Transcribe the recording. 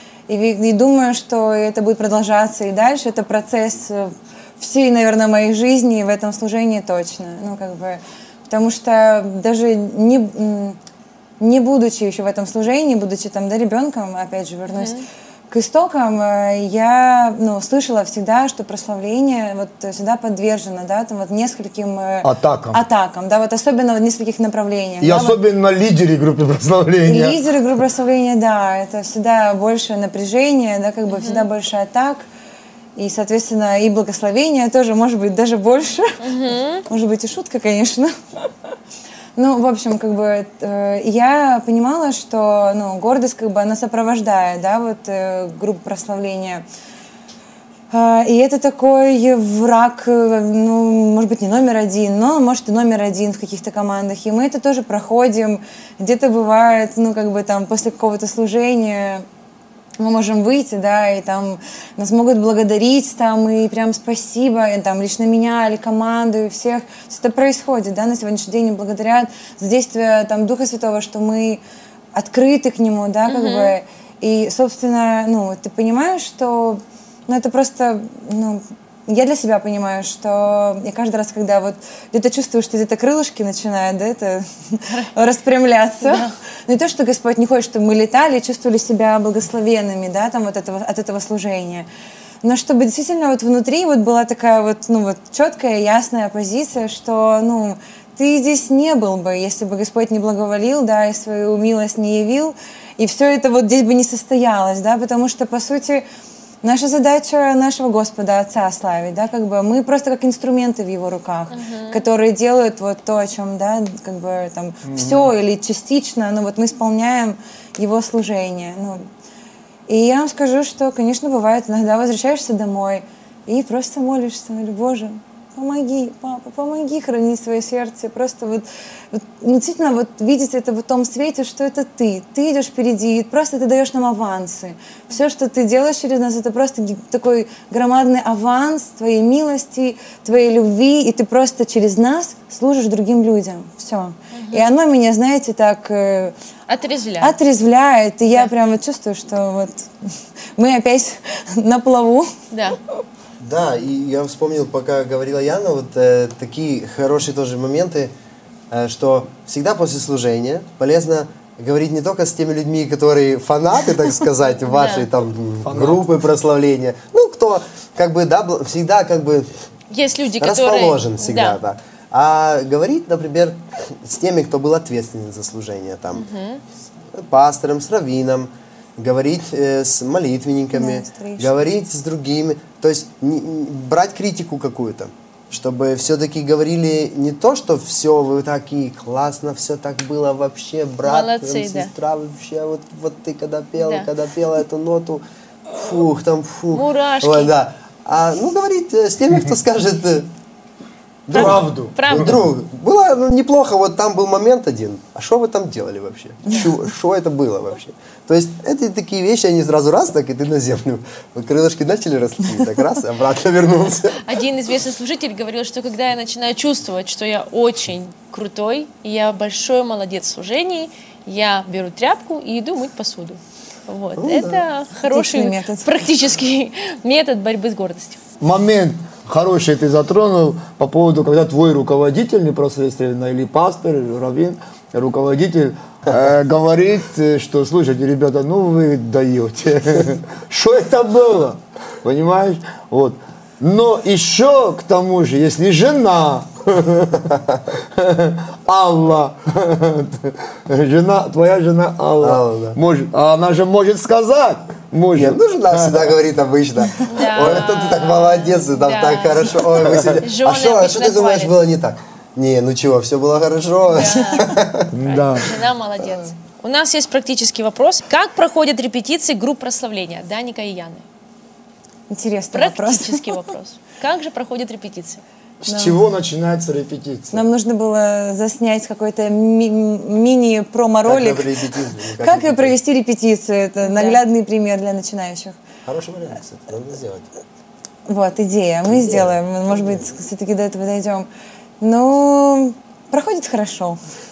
и, и думаю, что это будет продолжаться и дальше, это процесс э, всей, наверное, моей жизни, в этом служении точно, ну, как бы, потому что даже не, не будучи еще в этом служении, будучи там, да, ребенком, опять же, вернусь, к истокам э, я ну, слышала всегда, что прославление вот всегда подвержено, да, там вот нескольким э, Атакам. атакам, да, вот особенно в нескольких направлениях. И да, вот. особенно лидеры группы прославления. лидеры группы прославления, да, это всегда больше напряжение, да, как бы всегда больше атак. И, соответственно, и благословения тоже, может быть, даже больше. Может быть, и шутка, конечно. Ну, в общем, как бы э, я понимала, что ну, гордость, как бы, она сопровождает, да, вот э, группу прославления. А, И это такой враг, э, ну, может быть, не номер один, но, может, и номер один в каких-то командах. И мы это тоже проходим. Где-то бывает, ну, как бы там после какого-то служения мы можем выйти, да, и там нас могут благодарить, там, и прям спасибо, и, там, лично меня или команду, и всех. Есть это происходит, да, на сегодняшний день, и благодарят за действие, там, Духа Святого, что мы открыты к Нему, да, как бы, и, собственно, ну, ты понимаешь, что, ну, это просто, ну, я для себя понимаю, что я каждый раз, когда вот где-то чувствую, что где-то крылышки начинают, да, это распрямляться. Не то, что Господь не хочет, чтобы мы летали и чувствовали себя благословенными, да, там вот этого, от этого служения. Но чтобы действительно вот внутри вот была такая вот, ну вот четкая, ясная позиция, что, ну, ты здесь не был бы, если бы Господь не благоволил, да, и свою милость не явил, и все это вот здесь бы не состоялось, да, потому что, по сути, Наша задача нашего Господа, Отца славить, да, как бы мы просто как инструменты в Его руках, которые делают вот то, о чем, да, как бы там все или частично, но вот мы исполняем Его служение. Ну, и я вам скажу, что, конечно, бывает, иногда возвращаешься домой и просто молишься, говорю, Боже, помоги, папа, помоги хранить свое сердце. Просто вот, вот ну, действительно вот видеть это в том свете, что это ты. Ты идешь впереди, и просто ты даешь нам авансы. Все, что ты делаешь через нас, это просто такой громадный аванс твоей милости, твоей любви, и ты просто через нас служишь другим людям. Все. И оно меня, знаете, так э, Отрезвляет. отрезвляет, и я Да. прямо чувствую, что вот мы опять на плаву. Да. Да, и я вспомнил, пока говорила Яна, вот э, такие хорошие тоже моменты, э, что всегда после служения полезно говорить не только с теми людьми, которые фанаты, так сказать, вашей там группы прославления, ну, кто как бы, да, всегда как бы Есть люди, которые... расположен всегда, Да. да. А говорить, например, с теми, кто был ответственен за служение, там, с пастором, с раввином, говорить э, с молитвенниками, Да, говорить с другими, то есть не- не- брать критику какую-то, чтобы все-таки говорили не то, что все вы такие классно, все так было вообще, брат, Молодцы, там, да. сестра, вообще вот, вот ты когда пел, Да. когда пела эту ноту, фух, там фух. Мурашки. Вот, да. А, ну, говорить э, с теми, кто скажет, э, Правду. Правда. Друг, было ну, неплохо, вот там был момент один. А что вы там делали вообще? Что это было вообще? То есть это такие вещи, они сразу раз, так и ты на землю. Вот крылышки начали расти, так раз, обратно вернулся. Один известный служитель говорил, что когда я начинаю чувствовать, что я очень крутой, я большой молодец в служении, я беру тряпку и иду мыть посуду. Вот. Это хороший Отличный метод. практический метод борьбы с гордостью. момент хороший ты затронул по поводу, когда твой руководитель непосредственно, или пастор, или раввин, руководитель, э, говорит, э, что, слушайте, ребята, ну вы даете. Что это было? Понимаешь? Вот. Но еще к тому же, если жена, Алла, жена, твоя жена Алла, Алла, да. может, а она же может сказать, может. Нет, ну жена всегда говорит обычно. Да. Ой, это ты так молодец, ты там Да. так хорошо. Ой, вы Жены А что, а что ты думаешь было не так? Не, ну чего, все было хорошо. Да. Жена молодец. У нас есть практический вопрос. Как проходят репетиции групп прославления Даника и Яны? Интересный вопрос. Практический вопрос. Как же проходят репетиции? С чего начинается репетиция? Нам нужно было заснять какой-то ми- Как мини-промо-ролик. ну, Как и репетицию. провести репетицию. Это наглядный пример для начинающих. Хороший вариант, кстати, надо сделать. Вот, идея. Мы сделаем. Может быть, все-таки до этого дойдем. Ну, проходит хорошо.